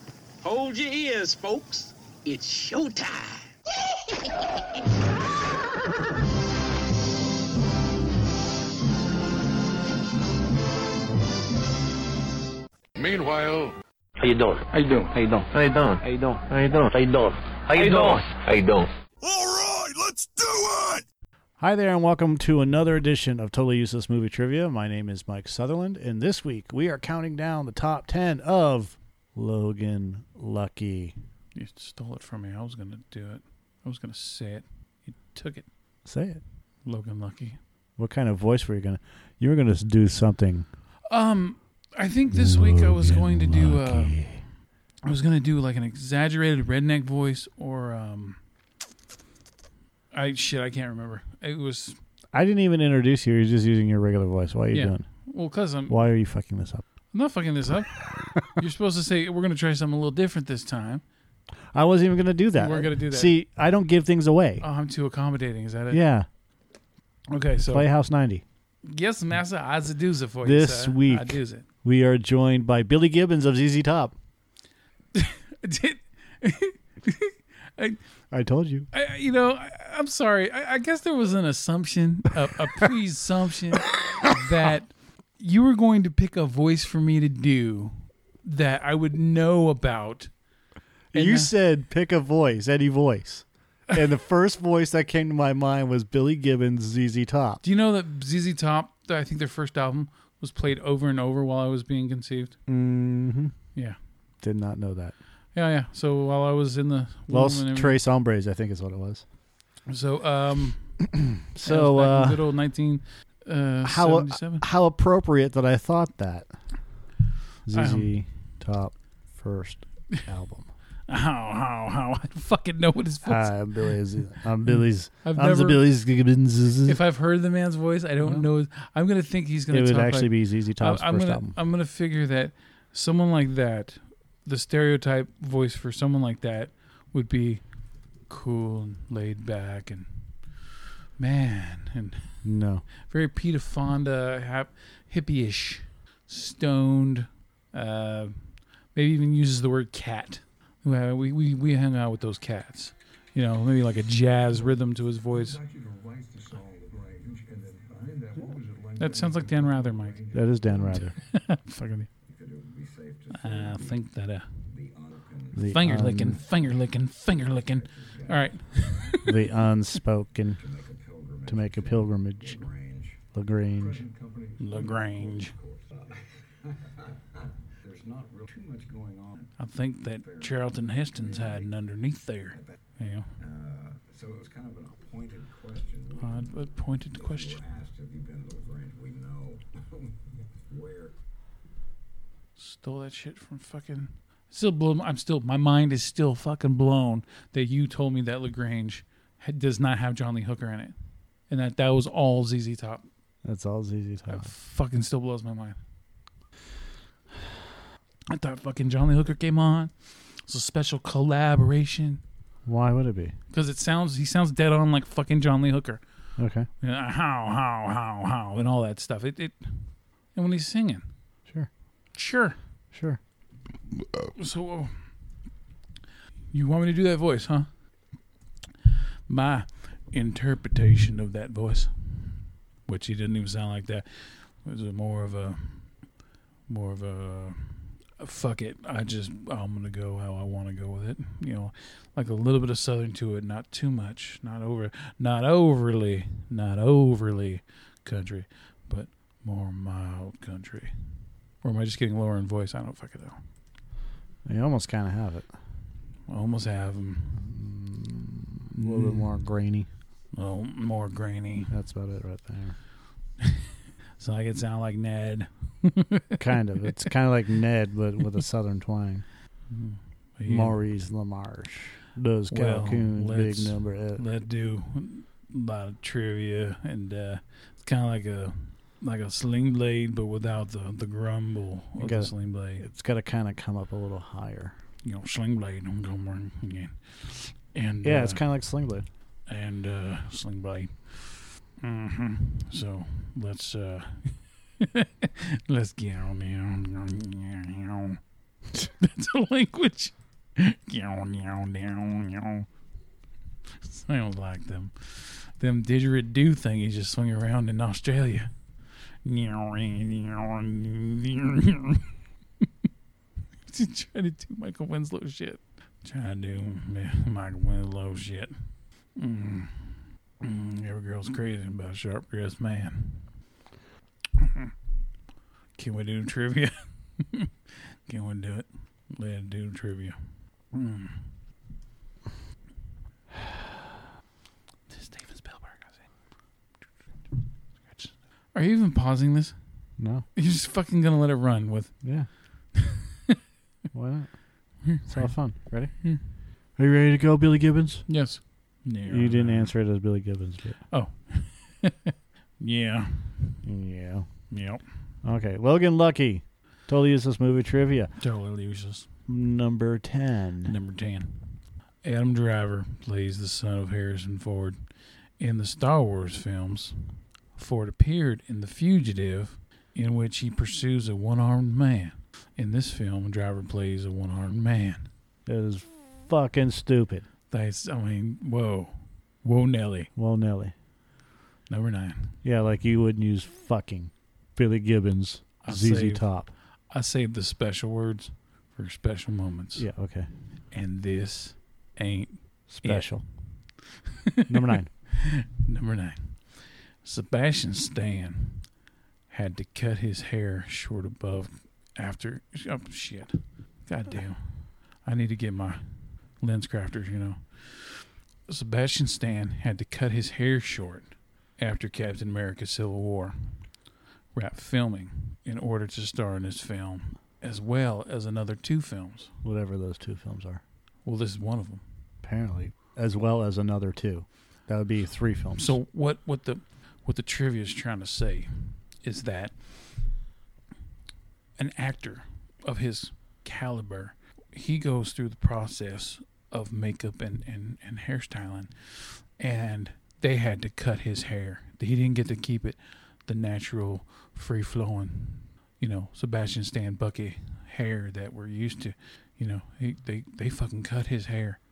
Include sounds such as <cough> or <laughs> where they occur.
Hold your ears, folks. It's showtime. Meanwhile, How you doing? How you doing? How you doing? How you doing? How you doing? How you doing? How you doing? How you doing? How you doing? Hi there, and welcome to another edition of Totally Useless Movie Trivia. My name is Mike Sutherland, and this week we are counting down the top 10 of Logan Lucky. You stole it from me. I was going to do it. I was going to say it. You took it, Say it. Logan Lucky. What kind of voice were you going to? You were going to do something. Um, I think this week I was going to do. Uh, Lucky. I was going to do like an exaggerated redneck voice, or um, I shit, I can't remember. It was I didn't even introduce you. You're just using your regular voice. Why are you Yeah. doing? well, cause I'm, Why are you fucking this up? I'm not fucking <laughs> this up. You're supposed to say we're going to try something a little different this time. I wasn't even going to do that. weren't gonna do that. See, I don't give things away. Oh, I'm too accommodating. Is that it? yeah. Okay, so Playhouse 90. yes, Master, I do it for you. This sir. week. I do it. <laughs> We are joined by Billy Gibbons of ZZ Top. Did I told you. I, I- you know, I, I'm sorry. I, I guess there was an assumption, a, a <laughs> presumption, that you were going to pick a voice for me to do that I would know about. And you the- said pick a voice, any voice. And the first voice that came to my mind was Billy Gibbons, ZZ Top. Do you know that ZZ Top, I think their first album, was played over and over while I was being conceived? Mm-hmm. Yeah. Did not know Mm, that. Yeah, yeah. So while I was in the womb Los and everything- Tres Hombres, I think is what it was. so um, that So was back in uh, good old 19. Uh, how 77. how appropriate that I thought that. ZZ Um. Top first <laughs> album. How, how, how? <laughs> I fucking know what his voice Hi, I'm Billy's. I'm Billy's. I've I'm the never- Billy's Gibbons. if I've heard the man's voice, I don't know. I'm gonna think he's gonna. it would talk actually like, be ZZ I- Top's I'm 1st gonna. album. I'm gonna figure that someone like that, the stereotype voice for someone like that would be cool and laid back and man and no, very Peter Fonda, hap, hippie-ish, stoned. Uh, maybe even uses the word cat. Well, We we we hang out with those cats. You know, maybe like a jazz rhythm to his voice. That sounds like Dan Rather, Mike. <laughs> that is Dan Rather. Fucking. I think that uh, The finger un- licking, finger licking, finger licking. All right, the unspoken to make a pilgrimage. Lagrange. Lagrange. I think that Charlton Heston's hiding underneath there. Yeah, Uh, So it was kind of an appointed question. odd but pointed Uh, question. Asked, have you been to Lagrange? We know <laughs> where. Stole that shit from fucking. Still blown. I'm still. My mind is still fucking blown that you told me that Lagrange ha- does not have John Lee Hooker in it, and that that was all ZZ Top. That's all ZZ That Top. fucking still blows my mind. I thought fucking Johnny Hooker came on. It's a special collaboration Why would it be? because it sounds he sounds dead on like fucking John Lee Hooker. Okay, You know, how how how how and all that stuff. It it and when he's singing, Sure. sure. sure. So uh, you want me to do that voice, huh? My interpretation of that voice, which he didn't even sound like that, was a more of a more of a, a fuck it. I just I'm gonna go how I want to go with it. You know, like a little bit of southern to it, not too much, not over, not overly, not overly country, but more mild country. Or am I just getting lower in voice? I don't fucking know. You almost kind of have it. I almost have them. A little bit more grainy. Oh, more grainy, That's about it right there. so I could sound like Ned. <laughs> kind of. It's kind of like Ned, but with a southern twang. Maurice LaMarche does Well, Calcoon's big let's- number. eh, It. Let do a lot of trivia, and uh, it's kind of like a like a sling blade, but without the the grumble You of got the it. sling blade. It's got to kind of come up a little higher. You know, sling blade. I'm going wrong again. And Yeah, uh, it's kind of like Sling Blade. and uh, Sling Blade. hmm So <laughs> let's uh, let's get on down. <laughs> That's a language. Yow, yow, yow, yow. Sounds like them. Them didgeridoo thingies just swing around in Australia. Yow, yow, yow. <laughs> Just trying to do Michael Winslow shit. Trying to do yeah, Michael Winslow shit. Mm. Mm, every girl's crazy about a sharp dressed man. <laughs> Can we do trivia? <laughs> Can we do it? Let's do trivia. Mm. This is Steven Spielberg. I say. Are you even pausing this? No. You're just fucking gonna let it run with. <laughs> Yeah. Why not? It's all fun. Ready? Are you ready to go, Billy Gibbons? Yes. No. You didn't answer it as Billy Gibbons, but Yeah. yeah. Yep. Okay, Logan Lucky. Totally useless movie trivia. Totally useless. Number ten. Number 10. Adam Driver plays the son of Harrison Ford in the Star Wars films. Ford appeared in The Fugitive, in which he pursues a one armed man. In this film, Driver plays a one armed man. That is fucking stupid. That's, I mean, whoa. Whoa, Nelly. Well, Nelly. Number nine. Yeah, like you wouldn't use fucking Billy Gibbons, I'll ZZ save- Top. I saved the special words for special moments. Yeah, okay. And this ain't <laughs> Special. Number nine. Number nine. Sebastian Stan had to cut his hair short above after. Oh, shit. Goddamn. I need to get my lens crafters, you know. Sebastian Stan had to cut his hair short after Captain America Civil War wrapped filming in order to star in this film, as well as another two films. Whatever those two films are. Well, this is one of them. Apparently. As well as another two. That would be three films. So what what the what the trivia is trying to say is that an actor of his caliber, he goes through the process of makeup and, and, and hairstyling and they had to cut his hair. He didn't get to keep it the natural, free flowing, you know, Sebastian Stan Bucky hair that we're used to. You know, he, they, they fucking cut his hair